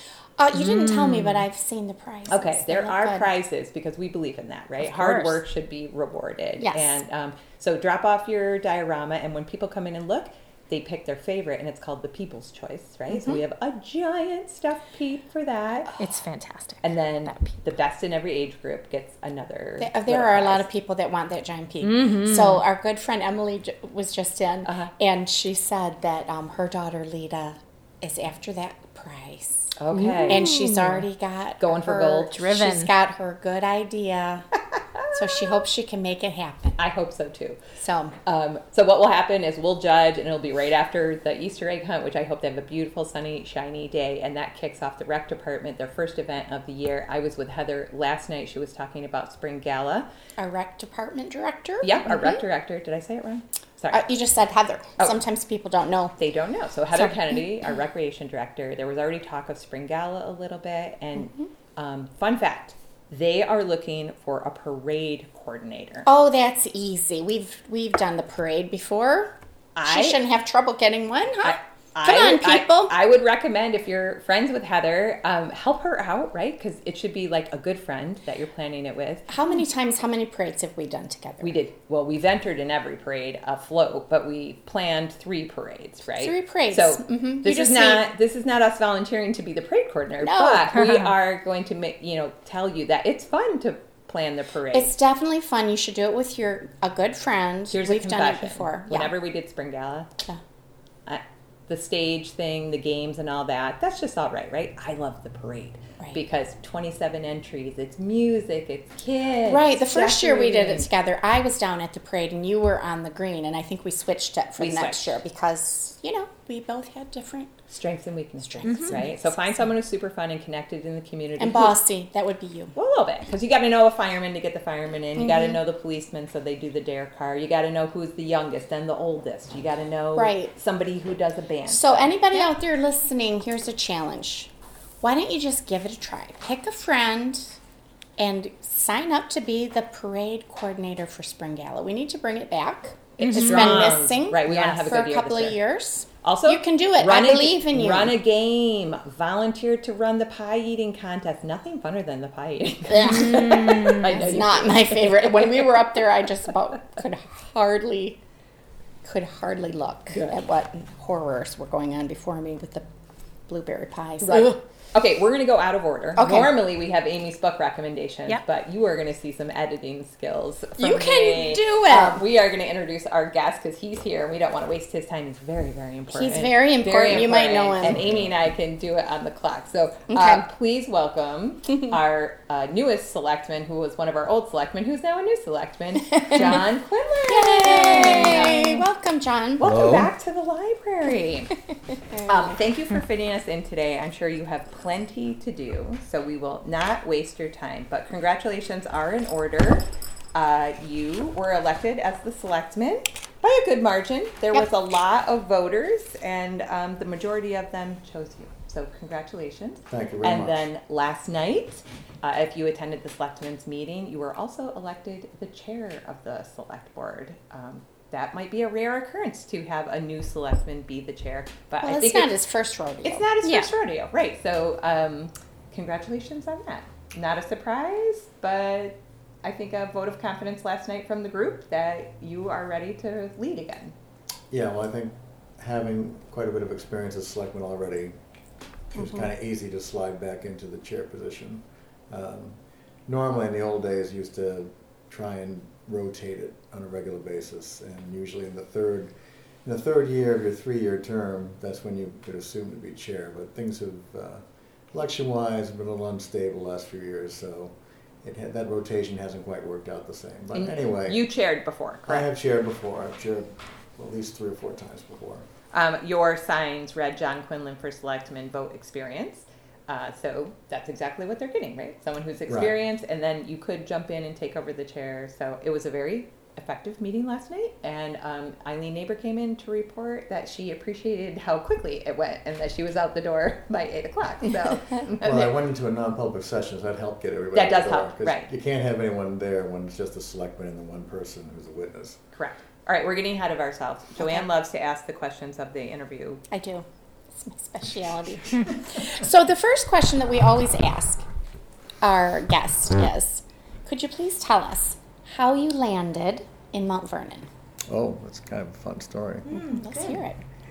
Uh, you didn't tell me, but I've seen the prizes. Okay, there are good. prizes because we believe in that, right? Of Hard course. work should be rewarded. Yes. And um, so drop off your diorama, and when people come in and look, they pick their favorite, and it's called the People's Choice, right? So we Mm-hmm. have a giant stuffed peep for that. It's fantastic. And then the best in every age group gets another. There, there are a lot of people that want that giant peep. So our good friend Emily was just in, Uh-huh. and she said that um, her daughter Lita is after that prize, Okay. and she's already got Going for her- gold. Driven. She's got her good idea, so she hopes she can make it happen. I hope so too. So Um, so what will happen is we'll judge, and it'll be right after the Easter egg hunt, which I hope they have a beautiful, sunny, shiny day, and that kicks off the rec department, their first event of the year. I was with Heather last night. She was talking about spring gala. our rec department director. Yep, our rec director. Did I say it wrong? Sorry. Uh, you just said Heather. Oh. Sometimes people don't know. they don't know. So Heather So- Kennedy, our recreation director, there was already talk of spring gala a little bit, and Mm-hmm. um, fun fact, they are looking for a parade coordinator. Oh, that's easy. We've we've done the parade before. I- she shouldn't have trouble getting one, huh? I- Come I- on, people. I, would recommend if you're friends with Heather, um, help her out, right? Because it should be like a good friend that you're planning it with. how many times, how many parades have we done together? We did well. We've entered in every parade afloat, but we planned three parades, right? Three parades. So Mhm. This is not this is not us volunteering to be the parade coordinator, No. but we are going to make you know tell you that it's fun to plan the parade. It's definitely fun. You should do it with your a good friend. Here's We've done it before. Whenever we did spring gala, Yeah. The stage thing, the games, and all that, that's just all right, right? I love the parade Right. because 27 entries, it's music, it's kids. Right. The first year we did it together, I was down at the parade and you were on the green, and I think we switched it for We the next switched. year because you know we both had different Strengths and weaknesses, Strengths and right? So find someone who's super fun and connected in the community. and who- bossy. That would be you. Well, a little bit, because you got to know a fireman to get the fireman in. You got Mm-hmm. to know the policeman, so they do the dare car. You got to know who's the youngest and the oldest. You got to know Right. somebody who does a band. So anybody out there listening, here's a challenge. Why don't you just give it a try? Pick a friend and sign up to be the parade coordinator for Spring Gala. We need to bring it back. It's mm-hmm. been missing Right, we want to Yes. have a for a couple this of years. Also, you can do it. Run I a- believe in you. Run a game. Volunteer to run the pie eating contest. Nothing funner than the pie eating. I It's not my favorite. When we were up there, I just about could hardly could hardly look at what horrors were going on before me with the blueberry pies. Right. Ugh. Okay, we're going to go out of order. Okay. Normally we have Amy's book recommendations, Yep. but you are going to see some editing skills. From You can me. do it. Um, we are going to introduce our guest because he's here and we don't want to waste his time. He's very, very important. He's very important. You might know him. And Amy and I can do it on the clock. So Okay. uh, please welcome our uh, newest selectman, who was one of our old selectmen, who's now a new selectman, John Quinlan. Yay! Welcome, John. Welcome Hello. back to the library. um, thank you for fitting us in today. I'm sure you have plenty to do, so we will not waste your time. But congratulations are in order. Uh, you were elected as the selectman by a good margin. There Yep. was a lot of voters, and um, the majority of them chose you. So congratulations. Thank you very and much. then last night, uh, if you attended the selectmen's meeting, you were also elected the chair of the select board. Um, that might be a rare occurrence to have a new selectman be the chair, but Well, I it's think not it's, his first rodeo. it's not his Yeah. first rodeo, right? So, um, congratulations on that. Not a surprise, but I think a vote of confidence last night from the group that you are ready to lead again. Yeah, well, I think having quite a bit of experience as selectman already, it was kind of easy to slide back into the chair position. Um, normally, in the old days, used to try and rotate it on a regular basis, and usually in the third, in the third year of your three-year term, that's when you could assume to be chair. But things have, uh, election-wise, been a little unstable the last few years, so it had, that rotation hasn't quite worked out the same. But And anyway, you chaired before, I correct? have chaired before. I've chaired at least three or four times before. Um, your signs read John Quinlan for selectman vote experience. Uh, so that's exactly what they're getting, right? Someone who's experienced, and then you could jump in and take over the chair. So it was a very effective meeting last night. And um, Eileen Neighbor came in to report that she appreciated how quickly it went and that she was out the door by eight o'clock. So Well, I went into a non-public session, so that helped get everybody. That out does the door, help, 'cause right. You can't have anyone there when it's just a selectman and the one person who's a witness. correct. All right, we're getting ahead of ourselves. Joanne Okay. loves to ask the questions of the interview. I do. It's my specialty. so the first question that we always ask our guest is, could you please tell us how you landed in Mount Vernon? Oh, that's kind of a fun story. Let's hear it.